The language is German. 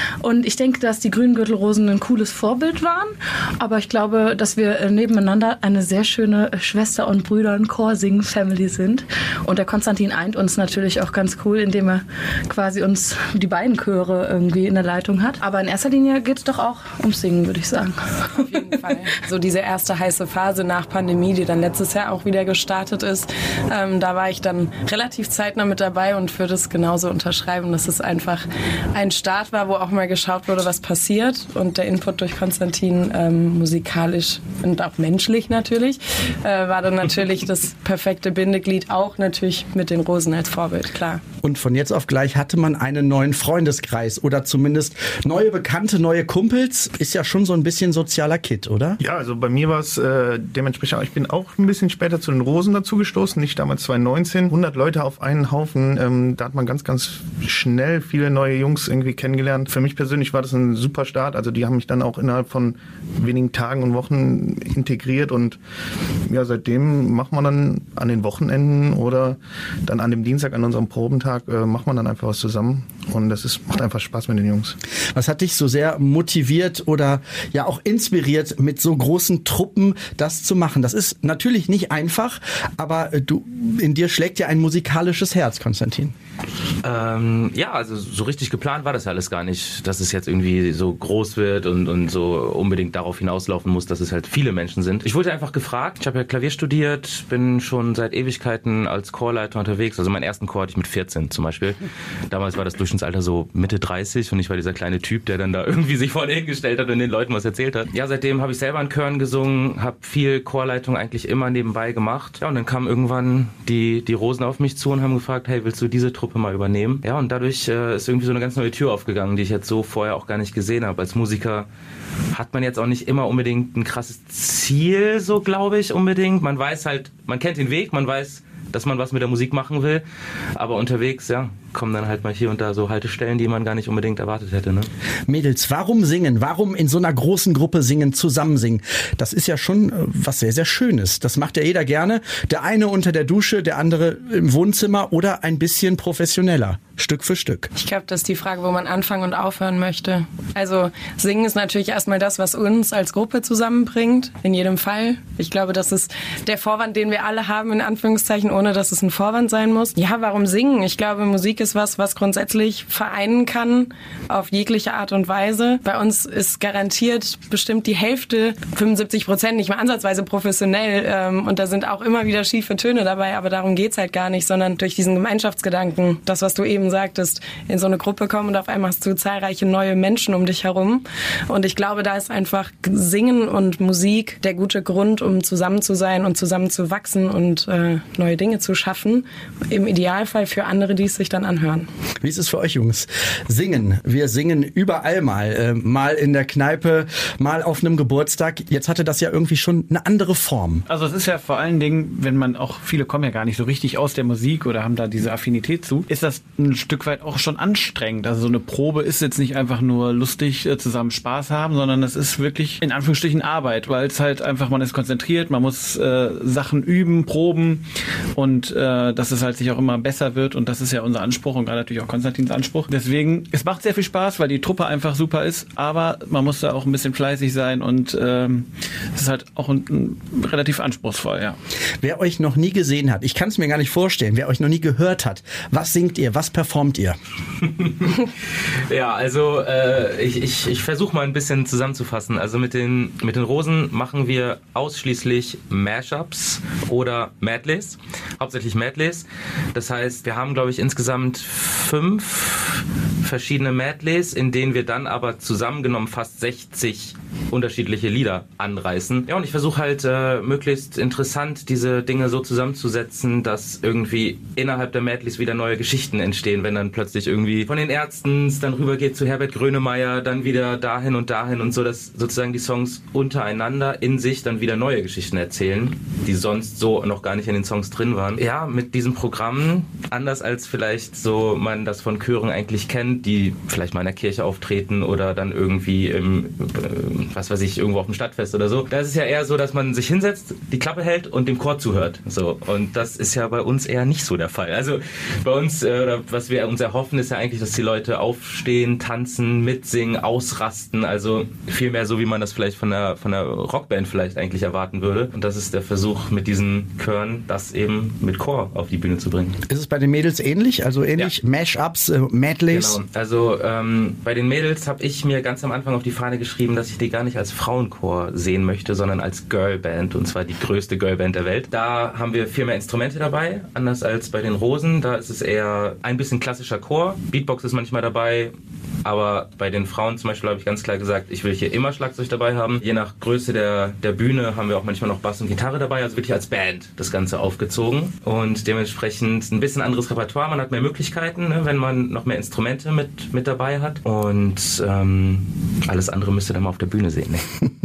Und ich denke, dass die Grüngürtelrosen ein cooles Vorbild waren. Aber ich glaube, dass wir äh, nebeneinander eine sehr schöne Schwester- und Brüder- und Chorsingen-Family sind. Und der Konstantin eint uns natürlich auch ganz cool, indem er quasi uns die beiden Chöre irgendwie in der Leitung hat. Aber in erster Linie geht es doch auch ums Singen, würde ich sagen. Auf jeden Fall. So diese erste heiße Phase nach Pandemie, die dann letztes Jahr auch wieder gestartet ist, ähm, da war ich dann relativ zeitnah mit dabei und würde es genauso unterschreiben, dass es einfach ein Start war, wo auch mal geschaut wurde, was passiert. Und der Input durch Konstantin ähm, musikalisch und auch menschlich natürlich äh, war dann natürlich das perfekte Bindeglied, auch natürlich mit den Rosen als Vorbild, klar. Und von jetzt auf gleich hatte man einen neuen Freundeskreis oder zumindest neue Bekannte, neue Kumpels. Ist ja schon so ein bisschen sozialer Kit, oder? Ja, also bei mir war es äh, dementsprechend, ich bin auch ein bisschen später zu den Rosen dazugestoßen, nicht damals 2019. 100 Leute auf einen Haufen, ähm, da hat man ganz, ganz schnell viele neue Jungs irgendwie kennengelernt. Für mich persönlich war das ein super Start, also die haben mich dann auch innerhalb von wenigen Tagen und Wochen integriert und ja, seitdem macht man dann an den Wochenenden oder dann an dem Dienstag an unserem Probentag Tag äh, macht man dann einfach was zusammen und das ist, macht einfach Spaß mit den Jungs. Was hat dich so sehr motiviert oder ja auch inspiriert, mit so großen Truppen das zu machen? Das ist natürlich nicht einfach, aber äh, du, in dir schlägt ja ein musikalisches Herz, Konstantin. Ähm, ja, also so richtig geplant war das alles gar nicht, dass es jetzt irgendwie so groß wird und, und so unbedingt darauf hinauslaufen muss, dass es halt viele Menschen sind. Ich wurde einfach gefragt, ich habe ja Klavier studiert, bin schon seit Ewigkeiten als Chorleiter unterwegs. Also meinen ersten Chor hatte ich mit 14 zum Beispiel. Damals war das Durchschnittsalter so Mitte 30 und ich war dieser kleine Typ, der dann da irgendwie sich vorne hingestellt hat und den Leuten was erzählt hat. Ja, seitdem habe ich selber in Chören gesungen, habe viel Chorleitung eigentlich immer nebenbei gemacht. Ja, und dann kamen irgendwann die, die Rosen auf mich zu und haben gefragt, hey, willst du diese Truppe mal übernehmen? Ja, und dadurch äh, ist irgendwie so eine ganz neue Tür aufgegangen, die ich jetzt so vorher auch gar nicht gesehen habe. Als Musiker hat man jetzt auch nicht immer unbedingt ein krasses Ziel, so glaube ich unbedingt. Man weiß halt, man kennt den Weg, man weiß, dass man was mit der Musik machen will, aber unterwegs, ja, kommen dann halt mal hier und da so Haltestellen, die man gar nicht unbedingt erwartet hätte. Ne? Mädels, warum singen? Warum in so einer großen Gruppe singen, zusammen singen? Das ist ja schon äh, was sehr, sehr Schönes. Das macht ja jeder gerne. Der eine unter der Dusche, der andere im Wohnzimmer oder ein bisschen professioneller. Stück für Stück. Ich glaube, das ist die Frage, wo man anfangen und aufhören möchte. Also singen ist natürlich erstmal das, was uns als Gruppe zusammenbringt, in jedem Fall. Ich glaube, das ist der Vorwand, den wir alle haben, in Anführungszeichen, ohne dass es ein Vorwand sein muss. Ja, warum singen? Ich glaube, Musik ist was, was grundsätzlich vereinen kann auf jegliche Art und Weise. Bei uns ist garantiert bestimmt die Hälfte, 75 Prozent, nicht mal ansatzweise professionell. Ähm, und da sind auch immer wieder schiefe Töne dabei, aber darum geht's halt gar nicht, sondern durch diesen Gemeinschaftsgedanken, das, was du eben sagtest, in so eine Gruppe kommen und auf einmal hast du zahlreiche neue Menschen um dich herum. Und ich glaube, da ist einfach Singen und Musik der gute Grund, um zusammen zu sein und zusammen zu wachsen und äh, neue Dinge zu schaffen. Im Idealfall für andere, die es sich dann anhören. Wie ist es für euch, Jungs? Singen. Wir singen überall mal. Äh, mal in der Kneipe, mal auf einem Geburtstag. Jetzt hatte das ja irgendwie schon eine andere Form. Also es ist ja vor allen Dingen, wenn man auch, viele kommen ja gar nicht so richtig aus der Musik oder haben da diese Affinität zu, ist das ein Stück weit auch schon anstrengend. Also so eine Probe ist jetzt nicht einfach nur lustig äh, zusammen Spaß haben, sondern es ist wirklich in Anführungsstrichen Arbeit, weil es halt einfach, man ist konzentriert, man muss äh, Sachen üben, proben und äh, dass es halt sich auch immer besser wird und das ist ja unser Anspruch und gerade natürlich auch Konstantins Anspruch. Deswegen, es macht sehr viel Spaß, weil die Truppe einfach super ist, aber man muss da auch ein bisschen fleißig sein und ähm, es ist halt auch ein, ein, relativ anspruchsvoll, ja. Wer euch noch nie gesehen hat, ich kann es mir gar nicht vorstellen, wer euch noch nie gehört hat, was singt ihr, was performt ihr? ja, also äh, ich, ich, ich versuche mal ein bisschen zusammenzufassen. Also mit den, mit den Rosen machen wir ausschließlich Mashups oder Medleys, hauptsächlich Medleys. Das heißt, wir haben, glaube ich, insgesamt fünf verschiedene Medleys, in denen wir dann aber zusammengenommen fast 60 unterschiedliche Lieder anreißen. Ja, und ich versuche halt äh, möglichst interessant diese Dinge so zusammenzusetzen, dass irgendwie innerhalb der Medleys wieder neue Geschichten entstehen, wenn dann plötzlich irgendwie von den Ärzten dann rübergeht zu Herbert Grönemeyer, dann wieder dahin und dahin und so, dass sozusagen die Songs untereinander in sich dann wieder neue Geschichten erzählen, die sonst so noch gar nicht in den Songs drin waren. Ja, mit diesem Programm, anders als vielleicht so man das von Chören eigentlich kennt, die vielleicht mal in der Kirche auftreten oder dann irgendwie im, äh, was weiß ich, irgendwo auf dem Stadtfest oder so. Da ist es ja eher so, dass man sich hinsetzt, die Klappe hält und dem Chor zuhört. So. Und das ist ja bei uns eher nicht so der Fall. Also bei uns, äh, oder was wir uns erhoffen, ist ja eigentlich, dass die Leute aufstehen, tanzen, mitsingen, ausrasten. Also viel mehr so, wie man das vielleicht von einer, von einer Rockband vielleicht eigentlich erwarten würde. Und das ist der Versuch mit diesen Chören, das eben mit Chor auf die Bühne zu bringen. Ist es bei den Mädels ähnlich? Also ähnlich ja. Mashups, äh, Medleys? Genau. Also ähm, bei den Mädels habe ich mir ganz am Anfang auf die Fahne geschrieben, dass ich die gar nicht als Frauenchor sehen möchte, sondern als Girlband und zwar die größte Girlband der Welt. Da haben wir viel mehr Instrumente dabei, anders als bei den Rosen. Da ist es eher ein bisschen klassischer Chor. Beatbox ist manchmal dabei, aber bei den Frauen zum Beispiel habe ich ganz klar gesagt, ich will hier immer Schlagzeug dabei haben. Je nach Größe der, der Bühne haben wir auch manchmal noch Bass und Gitarre dabei, also wirklich als Band das Ganze aufgezogen. Und dementsprechend ein bisschen anderes Repertoire. Man hat mehr Möglichkeiten, ne, wenn man noch mehr Instrumente mit, mit dabei hat. Und ähm, alles andere müsst ihr dann mal auf der Bühne sehen. Ne?